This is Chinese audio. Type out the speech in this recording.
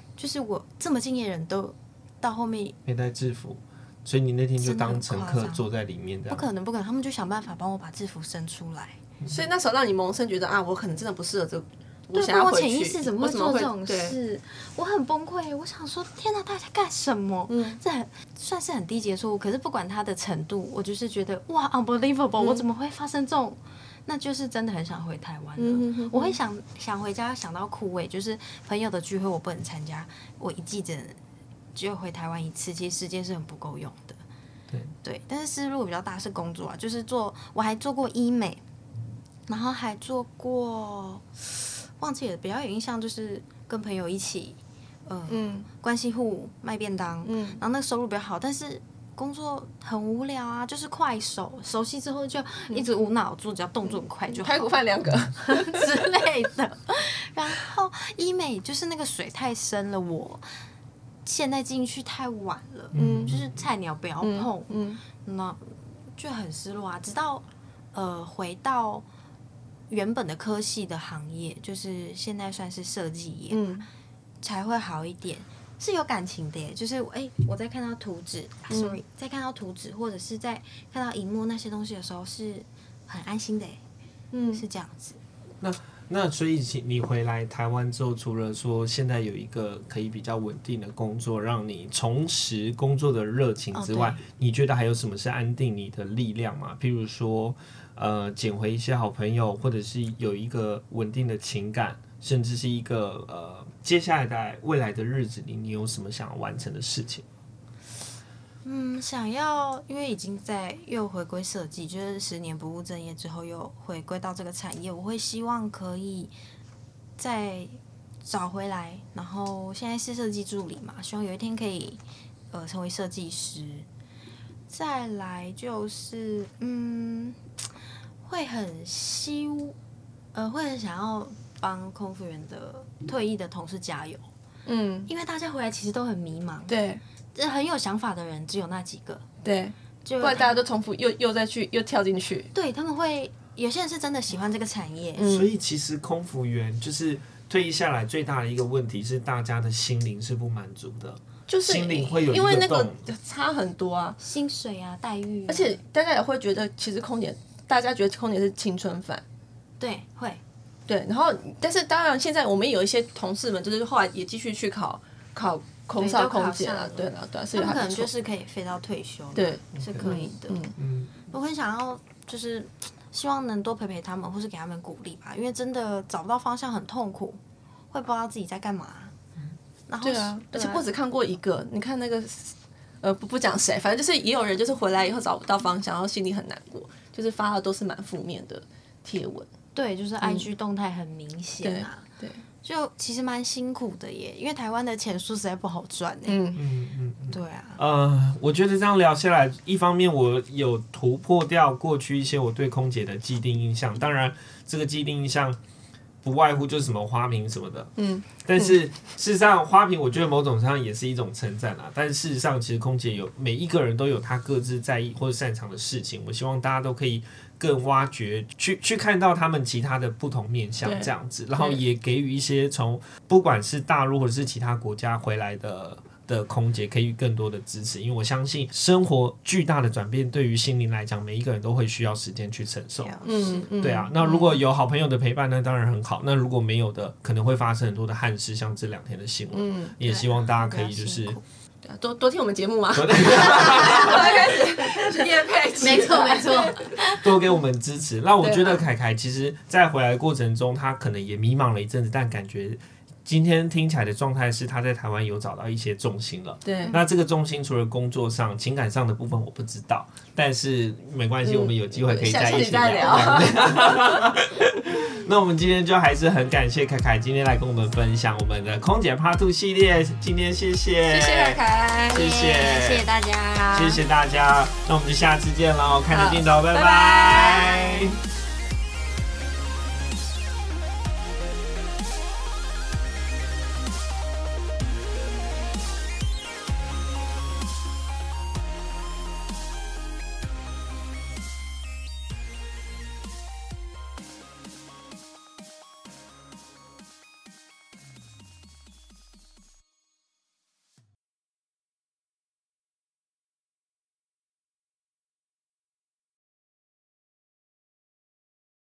就是我这么敬业的人都到后面没带制服，所以你那天就真的很当乘夸客张坐在里面这不样。可能，不可能，他们就想办法帮我把制服生出来。所以那时候让你萌生觉得啊，我可能真的不适合这个，我对，想不过要回我去。潜意识怎么我会做这种对事？我很崩溃，我想说，天哪，大家干什么？嗯，这很算是很低级的错误，可是不管它的程度，我就是觉得哇，unbelievable，、我怎么会发生这种？那就是真的很想回台湾了。我会想想回家，想到枯萎，就是朋友的聚会我不能参加，我一季只能只有回台湾一次，其实时间是很不够用的。对对，但是思路比较大是工作啊，就是做我还做过医美，然后还做过忘记了，比较有印象就是跟朋友一起，呃，嗯关系户卖便当，嗯，然后那收入比较好，但是工作很无聊啊，就是快手，熟悉之后就一直无脑做，只要动作很快就好排骨饭两个， 之类的。然后医美就是那个水太深了，我现在进去太晚了，嗯就是菜鸟不要碰，嗯，那就很失落啊。直到呃回到原本的科系的行业，就是现在算是设计业，嗯，才会好一点。是有感情的耶，就是哎、我在看到图纸、啊、，sorry，、在看到图纸或者是在看到荧幕那些东西的时候，是很安心的耶，嗯是这样子。那所以其你回来台湾之后，除了说现在有一个可以比较稳定的工作，让你重拾工作的热情之外，哦你觉得还有什么是安定你的力量吗？譬如说，呃，捡回一些好朋友，或者是有一个稳定的情感，甚至是一个呃，接下来在未来的日子里，你有什么想要完成的事情？嗯，想要，因为已经在又回归设计，就是十年不务正业之后又回归到这个产业，我会希望可以再找回来。然后现在是设计助理嘛，希望有一天可以呃成为设计师。再来就是嗯，会很希呃会很想要帮空服员的退役的同事加油，嗯，因为大家回来其实都很迷茫，对这很有想法的人只有那几个。对，就不然大家都重复又又再去又跳进去，对他们会有些人是真的喜欢这个产业，嗯所以其实空服员就是退役下来最大的一个问题是，大家的心灵是不满足的。就是心里会有一因为个那个洞差很多啊，薪水啊、待遇啊、而且大家也会觉得其实空姐，大家觉得空姐是青春饭。对会对，然后但是当然，现在我们也有一些同事们，就是后来也继续去考考空对少、都考空姐上啊了，对了，对啊，是他也们还可不能错。就是可以飞到退休，对，是可以的。嗯嗯，我很想要就是希望能多陪陪他们，或是给他们鼓励吧，因为真的找不到方向很痛苦，会不知道自己在干嘛。然后对啊，而且啊我只看过一个，你看那个，呃，不不讲谁，反正就是也有人就是回来以后找不到方向，然后心里很难过，就是发的都是蛮负面的贴文。对就是 IG 动态很明显啊，嗯对，就其实蛮辛苦的耶，因为台湾的钱数实在不好赚哎。嗯，嗯嗯。对啊，呃，我觉得这样聊下来，一方面我有突破掉过去一些我对空姐的既定印象，当然这个既定印象不外乎就是什么花瓶什么的，嗯，但是事实上花瓶我觉得某种上也是一种称赞啦，但事实上其实空姐有每一个人都有她各自在意或者擅长的事情，我希望大家都可以更挖掘去去看到他们其他的不同面向对这样子，然后对也给予一些从不管是大陆或者是其他国家回来的的空姐，可以更多的支持，因为我相信生活巨大的转变对于心灵来讲，每一个人都会需要时间去承受。嗯嗯，对啊，那如果有好朋友的陪伴，那当然很好。那如果没有的，可能会发生很多的憾事，像这两天的新闻。嗯，也希望大家可以比较就是辛苦对啊多多听我们节目嘛，多 开始夜配起来，没错没错，多给我们支持。那我觉得凯凯其实在回来的过程中，他可能也迷茫了一阵子，但感觉今天听起来的状态是他在台湾有找到一些重心了。对，那这个重心除了工作上、情感上的部分我不知道，但是没关系，嗯我们有机会可以下再次一起再聊聊。 那我们今天就还是很感谢凯凯今天来跟我们分享我们的空姐 Part Two 系列，今天谢谢，谢谢凯，凯，谢谢，谢谢大家，谢谢大家，那我们就下次见喽，看着好镜头，拜拜拜。